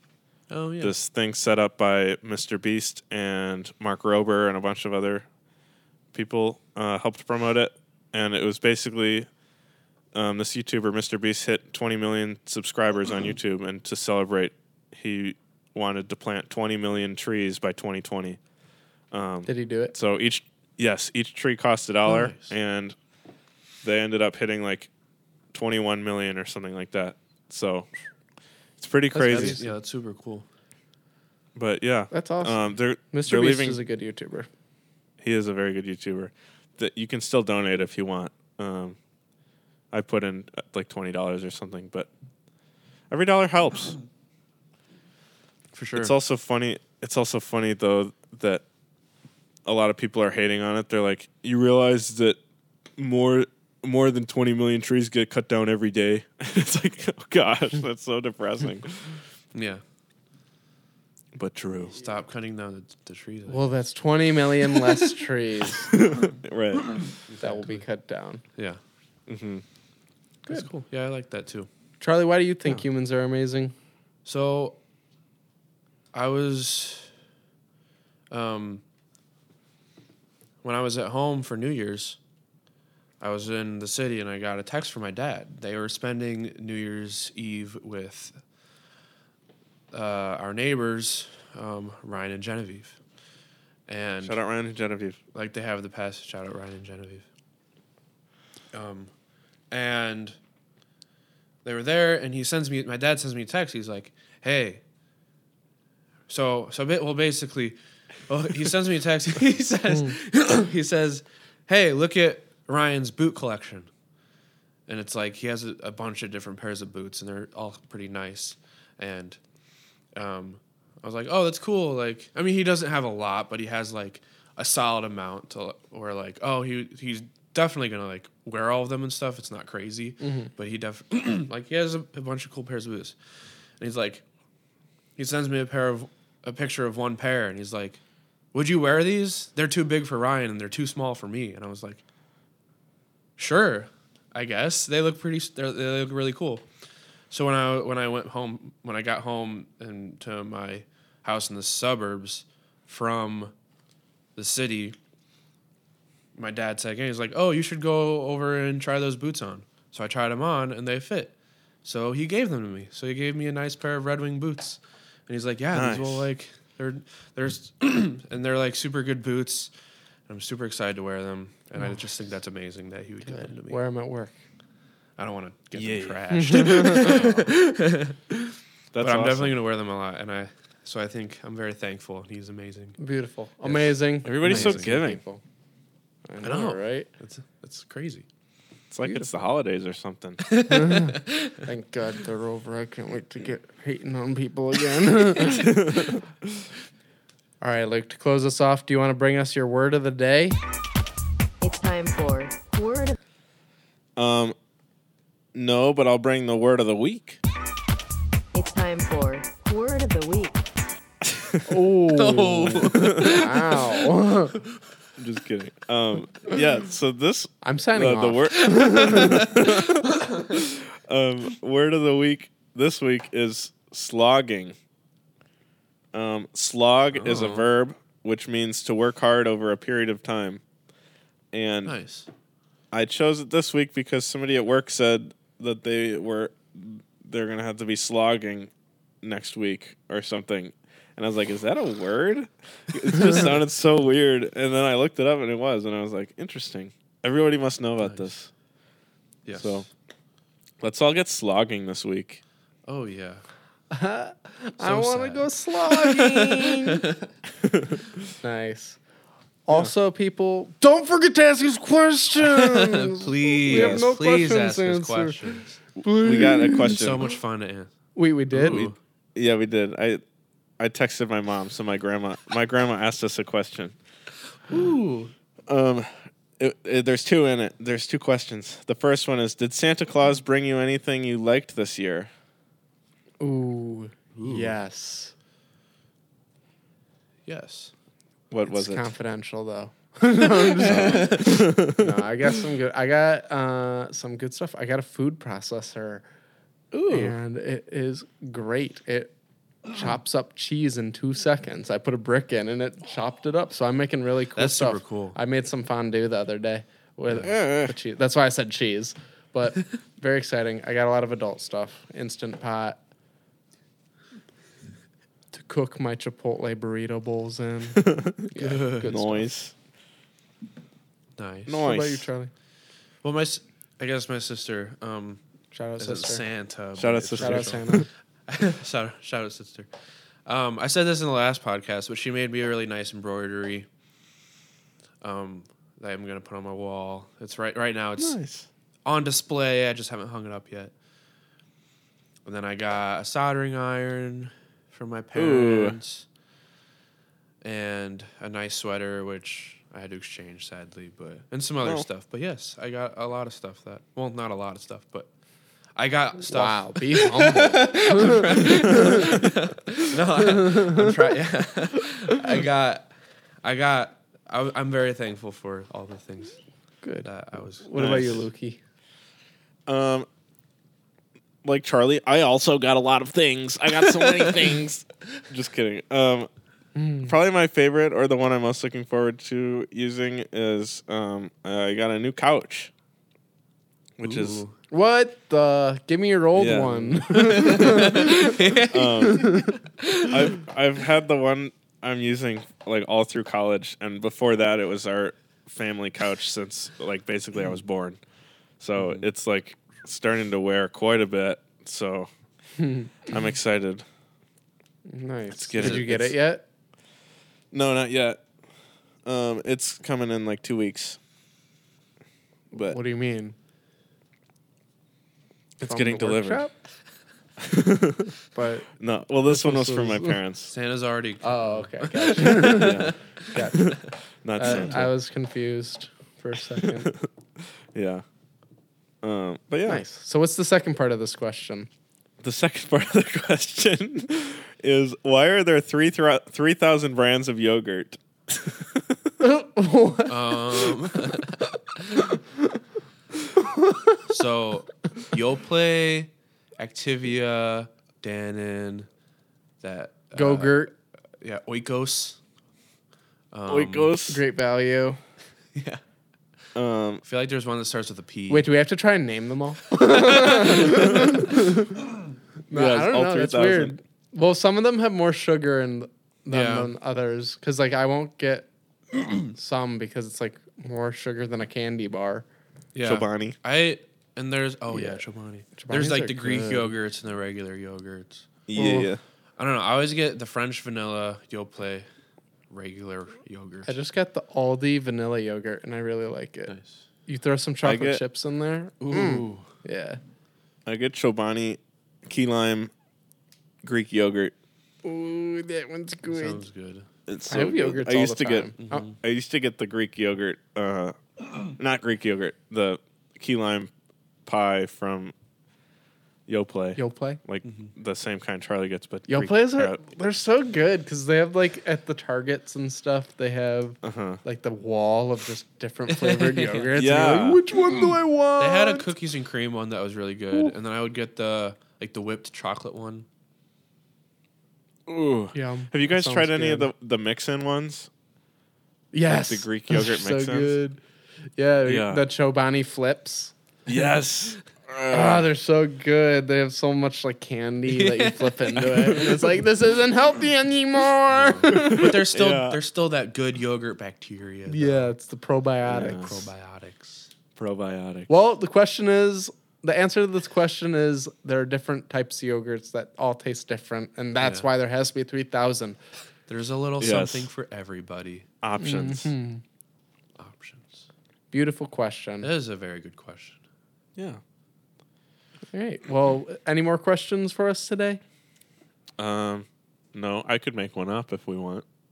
Oh yeah. this thing set up by Mr. Beast and Mark Rober and a bunch of other people uh, helped promote it. And it was basically um, this YouTuber, Mr. Beast, hit 20 million subscribers Mm-hmm. on YouTube. And to celebrate, he wanted to plant 20 million trees by 2020. Did he do it? So each yes, each tree cost a dollar, Nice. and they ended up hitting like twenty one million or something like that. So it's pretty crazy. That's- yeah, that's super cool. But yeah, That's awesome. Um, they're Mr. they're Beast leaving- is a good YouTuber. he is a very good YouTuber. That you can still donate if you want. Um, I put in uh, like twenty dollars or something, but every dollar helps. For sure. It's also funny. It's also funny though that a lot of people are hating on it. They're like, you realize that more more than twenty million trees get cut down every day. it's like, oh gosh, that's so depressing, yeah. but true. Stop cutting down the, the trees. Well, that's 20 million less trees Right. that will be cut down. yeah. Mm-hmm. That's Good. cool. Yeah, I like that too. Charlie, why do you think humans are amazing? So I was um when I was at home for New Year's, I was in the city and I got a text from my dad. They were spending New Year's Eve with uh, our neighbors um, Ryan and Genevieve, and Shout out Ryan and Genevieve. like they have the past. Shout out Ryan and Genevieve. Um, and they were there, and he sends me. My dad sends me a text. He's like, "Hey." So so ba- well basically, well, he sends me a text. He says he says, "Hey, look at Ryan's boot collection." And it's like he has a, a bunch of different pairs of boots, and they're all pretty nice. And um, I was like, oh, that's cool. Like, I mean, he doesn't have a lot, but he has like a solid amount to where like, oh, he he's definitely gonna like wear all of them and stuff. It's not crazy, but he def like he has a, a bunch of cool pairs of boots, and he's like, he sends me a pair of a picture of one pair, and he's like, would you wear these? They're too big for Ryan, and they're too small for me. And I was like, sure, I guess they look pretty. s- they're- They look really cool. So when I when I went home when I got home and to my house in the suburbs from the city, my dad said again, he's like, "Oh, you should go over and try those boots on." So I tried them on and they fit. So he gave them to me. So he gave me a nice pair of Red Wing boots, and he's like, "Yeah, these will Nice. like they're there's and they're like super good boots." I'm super excited to wear them, and Oh. I just think that's amazing that he would give them to me. Where I'm at work. I don't want to get Yeah. them trashed. That's but I'm awesome. definitely gonna wear them a lot, and I so I think I'm very thankful. He's amazing. Beautiful. Amazing. Everybody's so Amazing giving. people. I know, know. right? That's that's crazy. It's like it's the holidays or something. Thank God they're over. I can't wait to get hating on people again. All right, Luke, to close us off, do you want to bring us your word of the day? It's time for Word of um, no, but I'll bring the word of the week. It's time for Word of the Week. Oh, wow. I'm just kidding. Um, yeah. So this uh, I'm signing the, off. the word. um, word of the week this week is slogging. Um, slog is a verb which means to work hard over a period of time, and Nice. I chose it this week because somebody at work said that they were they're gonna have to be slogging next week or something. And I was like, is that a word? It just sounded so weird. And then I looked it up and it was, and I was like, interesting. Everybody must know about this. Yes. So let's all get slogging this week. Oh yeah. I So want to sad. go slogging. nice. Also, people, don't forget to ask us questions. Please, have no please ask questions us answered. questions. We got a question. So much fun to answer. Wait, we did? Ooh. Yeah, we did. I I texted my mom, so my grandma my grandma asked us a question. Ooh. Um, it, it- there's two in it. There's two questions. The first one is, did Santa Claus bring you anything you liked this year? Ooh. Yes. Yes. What was It's it? confidential, though. No, I'm just- no, I got some good. I got uh, some good stuff. I got a food processor, and it is great. It chops up cheese in two seconds. I put a brick in, and it chopped it up. So I'm making really cool That's stuff. super cool. I made some fondue the other day with the cheese. That's why I said cheese, but very exciting. I got a lot of adult stuff. Instant pot. To cook my Chipotle burrito bowls in. Yeah, good stuff. Noise. Nice. No. What about you, Nice. Charlie? Well, my s- I guess my sister. Um, Shout out, isn't sister. Santa. but Shout out it's sister. Shout out, Rachel. Santa. shout, out- shout out, sister. Um, I said this in the last podcast, but she made me a really nice embroidery. Um, that I'm gonna put on my wall. It's right right now. It's Nice. on display. I just haven't hung it up yet. And then I got a soldering iron from my parents, and a nice sweater, which I had to exchange sadly, but and some other Oh. stuff. But yes, I got a lot of stuff that well, not a lot of stuff, but I got stuff. Wow, be humble. No, I, I'm trying. Yeah. I got, I got. I, am very thankful for all the things Good. that I was. What about Nice. you, Lukey? Um, like Charlie, I also got a lot of things. I got so many things. Just kidding. Um, probably my favorite or the one I'm most looking forward to using is um, I got a new couch, which is Ooh. What the? Give me your old Yeah. one. uh, I've I've had the one I'm using like all through college, and before that, it was our family couch since like basically I was born. So it's like starting to wear quite a bit. So I'm excited. nice. get Did it. you get it It's- yet? No, not yet. Um, it's coming in like two weeks. But What do you mean? it's From getting the delivered. workshop? but No, well, this, one was from my was- parents, Santa's already. Uh, oh, okay. Gotcha. Gotcha. not Uh, Santa. I was confused for a second. yeah. Um, but yeah, nice. So, what's the second part of this question? the second part of the question is why are there three thro- 3,000 brands of yogurt? Um, so Yoplait, Activia, Dannon, that uh, Gogurt, yeah, Oikos. Um, Oikos. Great Value. Yeah, Um, I feel like there's one that starts with a P. Wait, do we have to try and name them all? no, Yeah, I it's don't all know. That's 3,000. weird. Well, some of them have more sugar in them Yeah. than others. Because, like, I won't get some because it's, like, more sugar than a candy bar. yeah. Chobani. I and there's oh yeah, Yeah. Chobani. Chobani's There's like are the Greek good. yogurts and the regular yogurts. Yeah. I don't know. I always get the French vanilla Yoplait regular yogurt. I just got the Aldi vanilla yogurt and I really like it. nice. You throw some chocolate get- chips in there. Ooh. Yeah. I get Chobani, key lime, Greek yogurt. Ooh, that one's good. Sounds good. I It's so have good. yogurts I all used the to time. Oh, get mm-hmm. I used to get the Greek yogurt, uh, not Greek yogurt, the key lime pie from Yoplait. You'll play? Like Mm-hmm. the same kind Charlie gets, but Yo Greek plays are carrot. they're so good because they have like at the targets and stuff they have Uh-huh. like the wall of just different flavored yogurts. and you're Yeah. like, which one do I want? Mm. They had a cookies and cream one that was really good, and then I would get the like the whipped chocolate one. Ooh. Yum. Have you guys Sounds tried any of the good. the mix in ones? yes the Greek Those yogurt are mix-ins? So good. Yeah, Yeah. the Chobani flips. Yes. Ah, they're so good. They have so much like candy that you flip into it, and it's like this isn't healthy anymore. But there's still Yeah. there's still that good yogurt bacteria. the yeah, it's the probiotics. Probiotics. Probiotic. Well, the question is the answer to this question is there are different types of yogurts that all taste different, and that's Yeah. why there has to be 3,000. There's a little Yes. something for everybody. Options. Mm-hmm. Options. Beautiful question. That is a very good question. Yeah. All right. Well, any more questions for us today? Um, no, I could make one up if we want.